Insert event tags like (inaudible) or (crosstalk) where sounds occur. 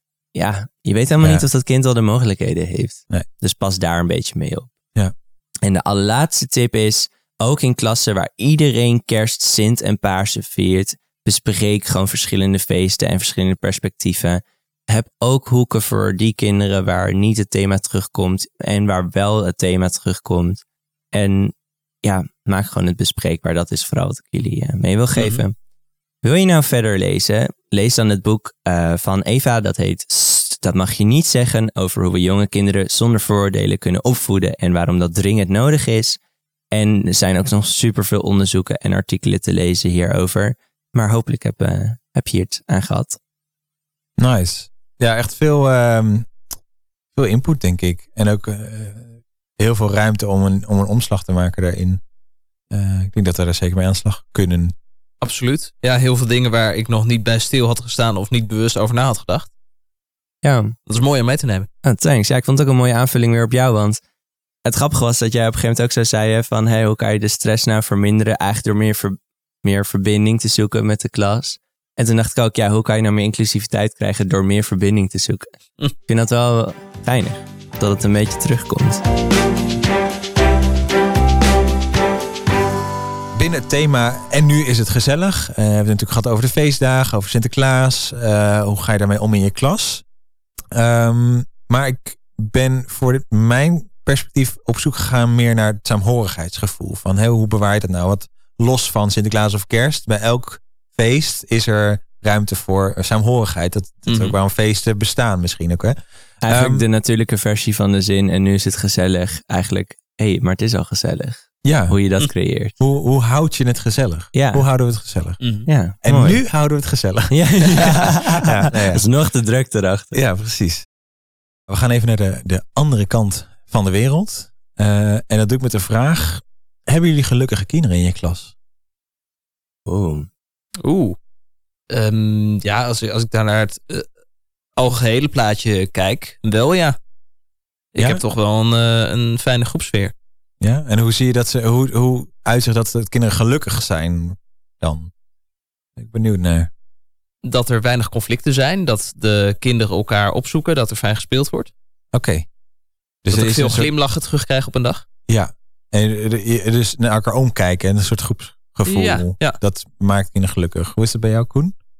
Ja, je weet helemaal Ja. niet of dat kind al de mogelijkheden heeft. Nee. Dus pas daar een beetje mee op. Ja. En de allerlaatste tip is, ook in klassen waar iedereen kerst, Sint en Paarse viert, bespreek gewoon verschillende feesten en verschillende perspectieven. Heb ook hoeken voor die kinderen waar niet het thema terugkomt en waar wel het thema terugkomt. En ja, maak gewoon het bespreekbaar. Dat is vooral wat ik jullie eh, mee wil geven. Wil je nou verder lezen? Lees dan het boek eh, van Eva. Dat heet Dat mag je niet zeggen over hoe we jonge kinderen zonder vooroordelen kunnen opvoeden en waarom dat dringend nodig is. En er zijn ook nog superveel onderzoeken en artikelen te lezen hierover. Maar hopelijk heb, eh, heb je het aan gehad. Nice. Ja, echt veel, ehm, veel input, denk ik. En ook eh, heel veel ruimte om een, om een omslag te maken daarin. Ik denk dat we daar zeker mee aan de slag kunnen. Absoluut. Ja, heel veel dingen waar ik nog niet bij stil had gestaan of niet bewust over na had gedacht. Ja, Dat is mooi om mee te nemen. Oh, thanks. Ja, ik vond het ook een mooie aanvulling weer op jou. Want het grappige was dat jij op een gegeven moment ook zo zei van hey, hoe kan je de stress nou verminderen? Eigenlijk door meer, ver- meer verbinding te zoeken met de klas. En toen dacht ik ook, ja, hoe kan je nou meer inclusiviteit krijgen door meer verbinding te zoeken? Hm. Ik vind dat wel geinig, dat het een beetje terugkomt. Het thema En nu is het gezellig. Eh, we hebben het natuurlijk gehad over de feestdagen, over Sinterklaas. Eh, hoe ga je daarmee om in je klas? Ehm, maar ik ben voor dit, mijn perspectief op zoek gegaan meer naar het saamhorigheidsgevoel. Van hé, hoe bewaar je dat nou? Wat los van Sinterklaas of kerst. Bij elk feest is er ruimte voor eh, saamhorigheid. Dat, dat is Mhm. ook waarom feesten bestaan misschien ook. Hè? Eigenlijk Ehm, de natuurlijke versie van de zin en nu is het gezellig. Eigenlijk, hé, hey, maar het is al gezellig. Ja, Hoe je dat Hm. creëert. hoe, hoe houd je het gezellig? Ja. Hoe houden we het gezellig? Ja, En mooi. nu houden we het gezellig. Ja, (laughs) ja. Ja, nee, ja. Dat is nog de druk erachter. Ja, precies. We gaan even naar de, de andere kant van de wereld. Eh, en dat doe ik met de vraag: Hebben jullie gelukkige kinderen in je klas? Oeh. Oeh. Ehm, ja, als, als ik daar naar het eh, algehele plaatje kijk, wel ja. Ik Ja? heb toch wel een, eh, een fijne groepsfeer. Ja? En hoe zie je dat ze, hoe, hoe uitzicht dat de kinderen gelukkig zijn dan? Ik ben benieuwd naar. Dat er weinig conflicten zijn, dat de kinderen elkaar opzoeken, dat er fijn gespeeld wordt. Oké. Dus dat er ik is veel soort- glimlachen terugkrijg op een dag. Ja. En dus naar elkaar omkijken en een soort groepsgevoel. Ja, ja. Dat maakt kinderen gelukkig. Hoe is het bij jou, Koen?